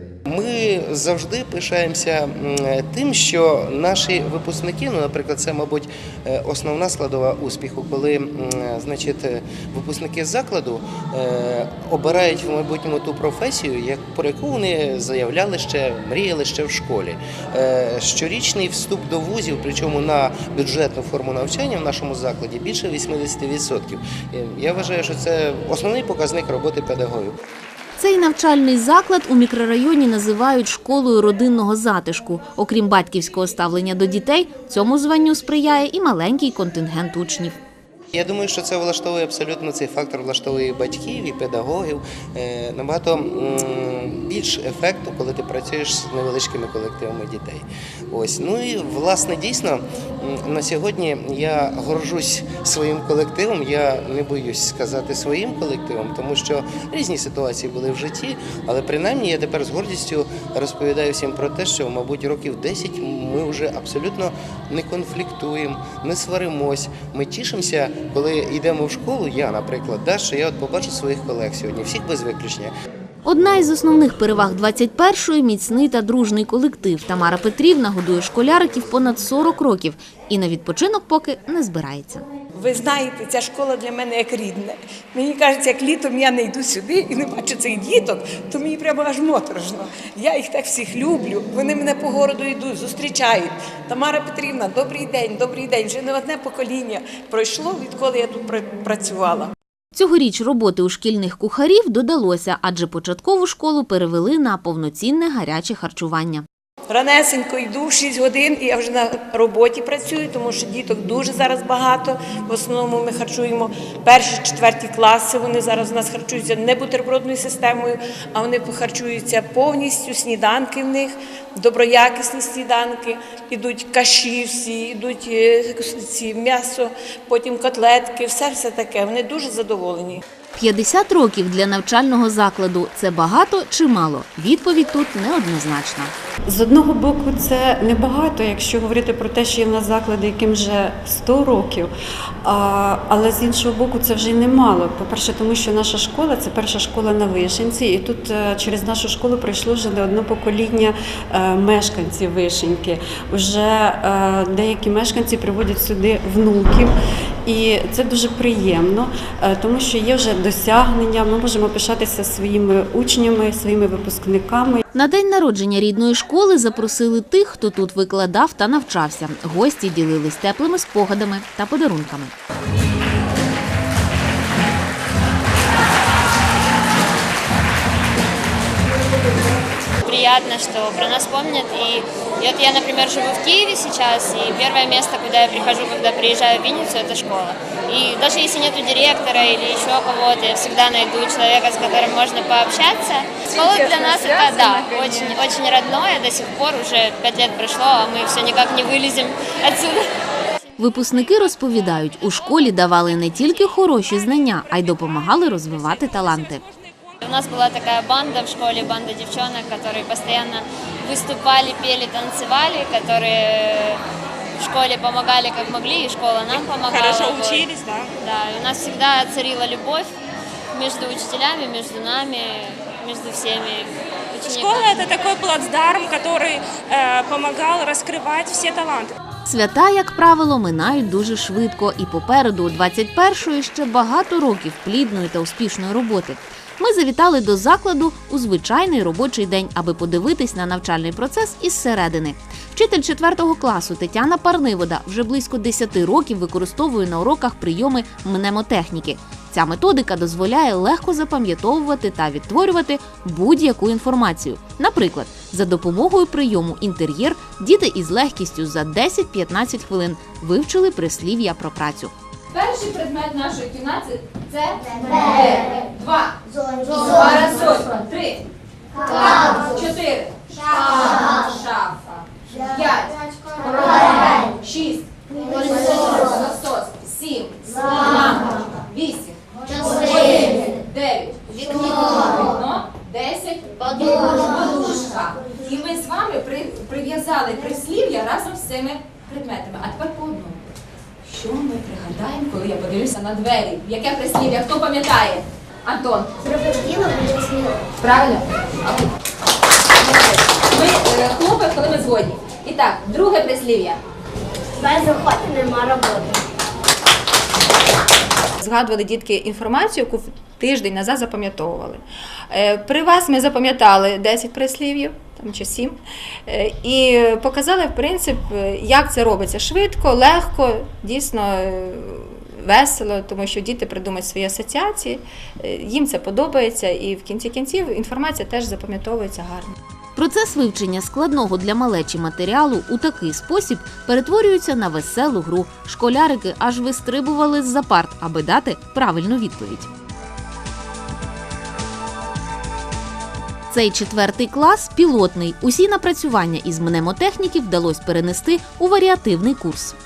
Завжди пишаємося тим, що наші випускники, ну, наприклад, це, мабуть, е, основна складова успіху, коли значить, е, випускники закладу е, обирають в майбутньому ту професію, про яку вони заявляли ще, мріяли ще в школі. Щорічний вступ до вузів, причому на бюджетну форму навчання в нашому закладі більше 80%. Е, Я вважаю, що це основний показник роботи педагогів. Цей навчальний заклад у мікрорайоні називають школою родинного затишку. Окрім батьківського ставлення до дітей, цьому званню сприяє і маленький контингент учнів. Я думаю, що це влаштовує абсолютно цей фактор влаштовує і батьків, і педагогів. Е, Набагато більш ефекту, коли ти працюєш з невеличкими колективами дітей. Ось ну і власне дійсно на сьогодні я горжусь своїм колективом. Я не боюсь сказати своїм колективом, тому що різні ситуації були в житті, але принаймні я тепер з гордістю розповідаю всім про те, що, мабуть, років 10 ми вже абсолютно не конфліктуємо, не сваримось. Ми тішимося коли йдемо в школу, я, наприклад, Даша, я от побачу своїх колег сьогодні, всіх без виключення. Одна із основних переваг 21-ї – міцний та дружний колектив. Тамара Петрівна годує школяриків понад 40 років і на відпочинок поки не збирається. Ви знаєте, ця школа для мене як рідна. Мені кажеться, як літом я не йду сюди і не бачу цих діток, то мені прямо аж моторошно. Я їх так всіх люблю. Вони мене по городу йдуть, зустрічають. Тамара Петрівна, добрий день, добрий день. Вже не одне покоління пройшло, відколи я тут пра- працювала. Цьогоріч роботи у шкільних кухарів додалося, адже початкову школу перевели на повноцінне гаряче харчування. Ранесенько йду 6 годин, і я вже на роботі працюю, тому що діток дуже зараз багато. В основному ми харчуємо перші, четверті класи. Вони зараз у нас харчуються не бутербродною системою, а вони харчуються повністю. Сніданки в них, доброякісні сніданки, ідуть каші, всі, ідуть е, ці м'ясо, потім котлетки, все все таке. Вони дуже задоволені. 50 років для навчального закладу – це багато чи мало? Відповідь тут неоднозначна. З одного боку, це небагато, якщо говорити про те, що є в нас заклади, яким вже 100 років. Але з іншого боку, це вже й немало. По-перше, тому що наша школа це перша школа на Вишенці, і тут е, через нашу школу пройшло вже не одне покоління е, мешканців Вишеньки. Уже е, деякі мешканці приводять сюди внуків, і це дуже приємно, тому що є вже досягнення. Ми можемо пишатися своїми учнями, своїми випускниками. На день народження рідної школи запросили тих, хто тут викладав та навчався. Гості ділились теплими спогадами та подарунками. приятно, що про нас помнят. И, Вот я, например, живу в Киеве сейчас, и первое место, куда я прихожу, когда приезжаю в Винницу, это школа. И даже если нету директора или еще кого-то, я всегда найду человека, с которым можно пообщаться. Школа для нас это да, очень, очень родное, до сих пор уже п'ять лет прошло, а мы все никак не вылезем отсюда. Випускники розповідають, у школі давали не тільки хороші знання, а й допомагали розвивати таланти. У нас была такая банда в школе, банда девчонок, которые постоянно выступали, пели, танцевали, которые в школе помогали как могли, и школа нам помогала. Хорошо учились, да? Да, у нас всегда царила любовь между учителями, между нами, между всеми. Школа это такой плацдарм, который э, помогал раскрывать все таланты. Свята, як правило, минають дуже швидко, і попереду у 21-ї ще багато років плідної та успішної роботи. Ми завітали до закладу у звичайний робочий день, аби подивитись на навчальний процес із середини. Вчитель 4 класу Тетяна Парнивода вже близько 10 років використовує на уроках прийоми мнемотехніки. Ця методика дозволяє легко запам'ятовувати та відтворювати будь-яку інформацію. Наприклад, за допомогою прийому інтер'єр діти із легкістю за 10-15 хвилин вивчили прислів'я про працю. Перший предмет нашої кімнати це двері. Два. Парасолька. Три. Чотири. Шафа. П'ять. Корабель. Шість. Насос. Сім. Лампа. Вісім. Дев'ять. Вікно. Десять. Подушка. І ми з вами прив'язали прислів'я разом з цими предметами. А тепер по одному. Що ми пригадаємо, коли я подивлюся на двері? Яке прислів'я? Хто пам'ятає? Антон. Правильно? А ви? Ми е, хлопець, коли ми згодні. І так, друге прислів'я. Без охоти нема роботи. Згадували дітки інформацію, яку тиждень назад запам'ятовували. Е, При вас ми запам'ятали 10 прислів'їв чи 7, е, і показали, в принцип, е, як це робиться швидко, легко, дійсно е, весело, тому що діти придумають свої асоціації, їм це подобається, і в кінці кінців інформація теж запам'ятовується гарно. Процес вивчення складного для малечі матеріалу у такий спосіб перетворюється на веселу гру. Школярики аж вистрибували з-за парт, аби дати правильну відповідь. Цей четвертий клас пілотний. Усі напрацювання із мнемотехніки вдалося перенести у варіативний курс.